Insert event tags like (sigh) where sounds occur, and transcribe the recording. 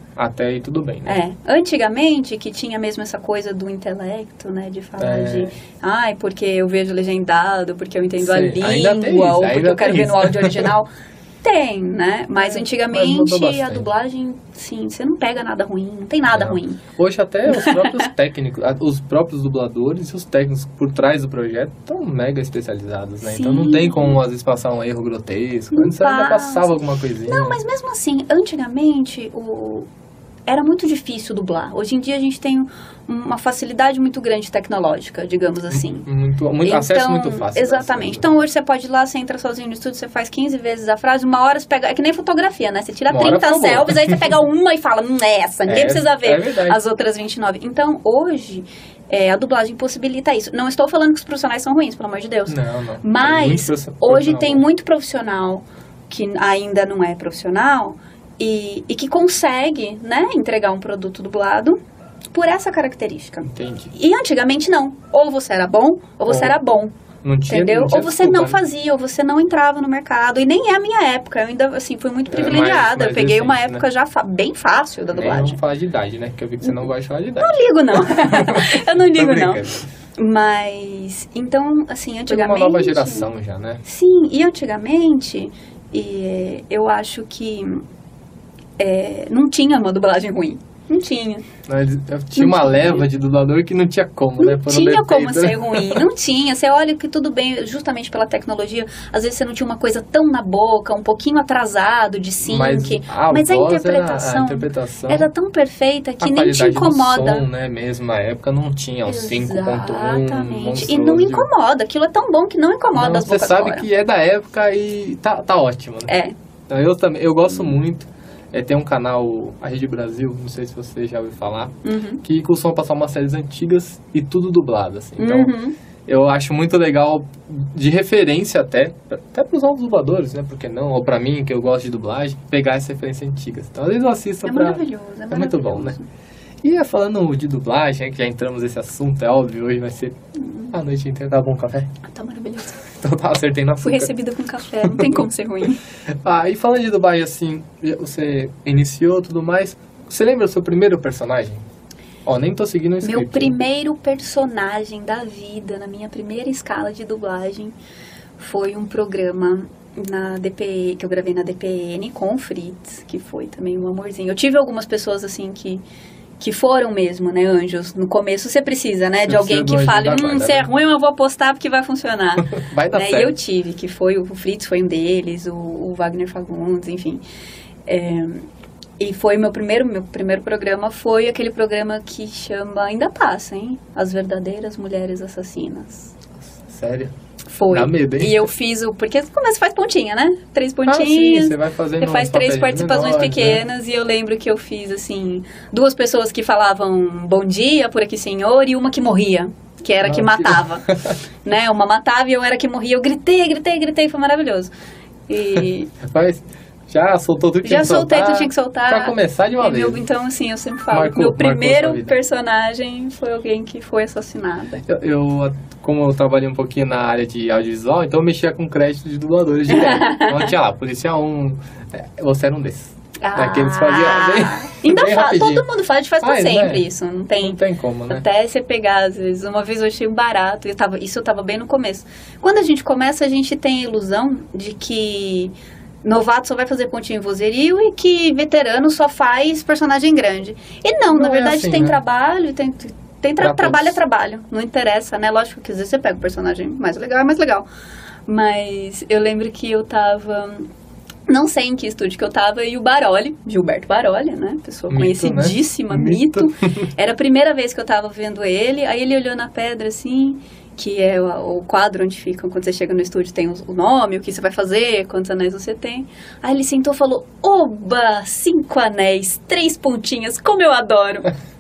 Até aí tudo bem, né? É, antigamente que tinha mesmo essa coisa do intelecto, né, de falar É. de, ai, porque eu vejo legendado, porque eu entendo a Sim, língua, ainda tem isso, ou porque ainda eu quero tem ver no isso. (laughs) áudio original. Tem, né? Mas mas antigamente mudou a bastante. dublagem, sim, você não pega nada ruim, não tem nada Não. ruim. Hoje até os (laughs) próprios técnicos, a- os próprios dubladores e os técnicos por trás do projeto estão mega especializados, né? Então não Sim. tem como às vezes passar um erro grotesco. Não Antes ainda passa. passava alguma coisinha. Não, mas mesmo assim, antigamente o era muito difícil dublar. Hoje em dia a gente tem uma facilidade muito grande tecnológica, digamos assim. Muito, muito acesso muito fácil. Então, né? Exatamente. Então hoje você pode ir lá, você entra sozinho no estúdio, você faz 15 vezes a frase, uma hora você pega. É que nem fotografia, né? Você tira Uma hora 30 acabou. selfies, aí você pega uma e fala, hum, é essa, ninguém É, precisa é ver verdade. as outras 29. Então hoje é, a dublagem possibilita isso. Não estou falando que os profissionais são ruins, pelo amor de Deus. Não, não. Tem muito Mas profe- hoje profissional. tem muito profissional que ainda não é profissional e, e que consegue né, entregar um produto dublado por essa característica. Entendi. E antigamente não. Ou você era bom, ou você Ou- era bom, Não tinha, entendeu? não tinha ou você desculpa, não né? fazia, ou você não entrava no mercado. E nem é a minha época. Eu ainda, assim, fui muito É, mais- privilegiada. mais eu peguei uma recente, época já fa- bem fácil da Nem dublagem. vamos falar de idade, né? Porque eu vi que você não gosta de falar de idade. Não (laughs) ligo, não. eu não Tô ligo, não. brincando. Mas, então, assim, Tem antigamente... uma nova geração já, né? Sim, e antigamente e, eu acho que é, não tinha uma dublagem ruim. Não tinha. Não, eles- eu Tinha uma leva de dublador que não tinha como, né? Não Por um tinha como defeito, né? ser ruim, não tinha. Você olha que tudo bem, justamente pela tecnologia. Às vezes você não tinha uma coisa tão na boca, um pouquinho atrasado de sync. Mas a, mas a voz era- interpretação a interpretação Era tão perfeita que a nem te qualidade do incomoda. Som, né? Um Mesmo na época não tinha os 5.1. Exatamente. E monstruoso não um, de- incomoda. Aquilo é tão bom que não incomoda Não, as Você bocas sabe fora. que é da época e tá, tá ótimo, né? É. Então, Eu também, eu gosto Hum. muito. É, tem um canal, a Rede Brasil, não sei se você já ouviu falar, Uhum. que costuma passar umas séries antigas e tudo dublado, assim. Então, Uhum. eu acho muito legal, de referência até, até pros novos dubladores, né? Porque não, ou pra mim, que eu gosto de dublagem, pegar essa referência antiga. Então, às vezes eu assisto É pra... maravilhoso. É, É muito bom, né? maravilhoso. E é, falando de dublagem, é que já entramos nesse assunto, é óbvio, hoje vai ser a noite inteira. Tá bom, café? Ah, Tá maravilhoso. Então tá, acertei na Fui recebida com café, não tem como ser ruim. Ah, e falando de dublagem, assim, você iniciou tudo mais, você lembra o seu primeiro personagem? Ó, nem tô seguindo o script. Meu primeiro personagem da vida, na minha primeira escala de dublagem, foi um programa na DPE, que eu gravei na DPN com o Fritz, que foi também um amorzinho. Eu tive algumas pessoas assim que que foram mesmo, né, anjos? No começo você precisa, né, Você de alguém precisa que do anjo fale, da hum, guarda, você é né?" ruim, mas eu vou apostar porque vai funcionar. Vai dar né? E tá certo. eu tive, que foi o Fritz foi um deles, o, o Wagner Fagundes, enfim. É, e foi meu primeiro, meu primeiro programa foi aquele programa que chama ainda passa, hein? As verdadeiras mulheres assassinas. Sério? Foi. Dá medo, hein? E eu fiz o porque começa faz pontinha, né? Três Ah, sim, pontinhos. você vai fazendo Você faz uns três papéis participações menores, é né? pequenas e eu lembro que eu fiz, assim, duas pessoas que falavam bom dia, por aqui senhor, e uma que morria, que era a que Ah, (laughs) matava. né? Uma matava e eu era a que morria. Eu gritei, gritei, gritei, foi maravilhoso. (laughs) E Mas já soltou tudo que já tinha que soltei soltar, tudo que tinha que soltar. Pra começar de uma E meu- vez. então, assim, eu sempre falo Marcou- que meu marcou sua primeiro vida. personagem foi alguém que foi assassinada. Eu, eu, como eu trabalhei um pouquinho na área de audiovisual, então eu mexia com crédito de dubladores de tela. (laughs) Então tinha lá, policial 1, é, você era um desses. Daqueles fazia bem- (laughs) Ainda né? bem faz, rapidinho. Ah, então todo mundo faz, faz pra Faz, né? sempre isso, não tem. Não tem como, né? Até você pegar, às vezes. Uma vez eu achei um barato, eu tava, isso eu tava bem no começo. Quando a gente começa, a gente tem a ilusão de que novato só vai fazer pontinho em vozerio e que veterano só faz personagem grande. E não, na Não é verdade assim, tem né? trabalho, tem. Tem tra- Pra trabalho é todos. trabalho, não interessa, né? Lógico que às vezes você pega o personagem mais legal, é mais legal. Mas eu lembro que eu tava. Não sei em que estúdio que eu tava, e o Baroli, Gilberto Baroli, né? Pessoa Mito, conhecidíssima, né? mito. Mito. (laughs) Era a primeira vez que eu tava vendo ele, aí ele olhou na pedra assim, que é o, o quadro onde ficam, quando você chega no estúdio tem os- o nome, o que você vai fazer, quantos anéis você tem. Aí ele sentou e falou: Oba, cinco anéis, três pontinhas, como (laughs) eu adoro!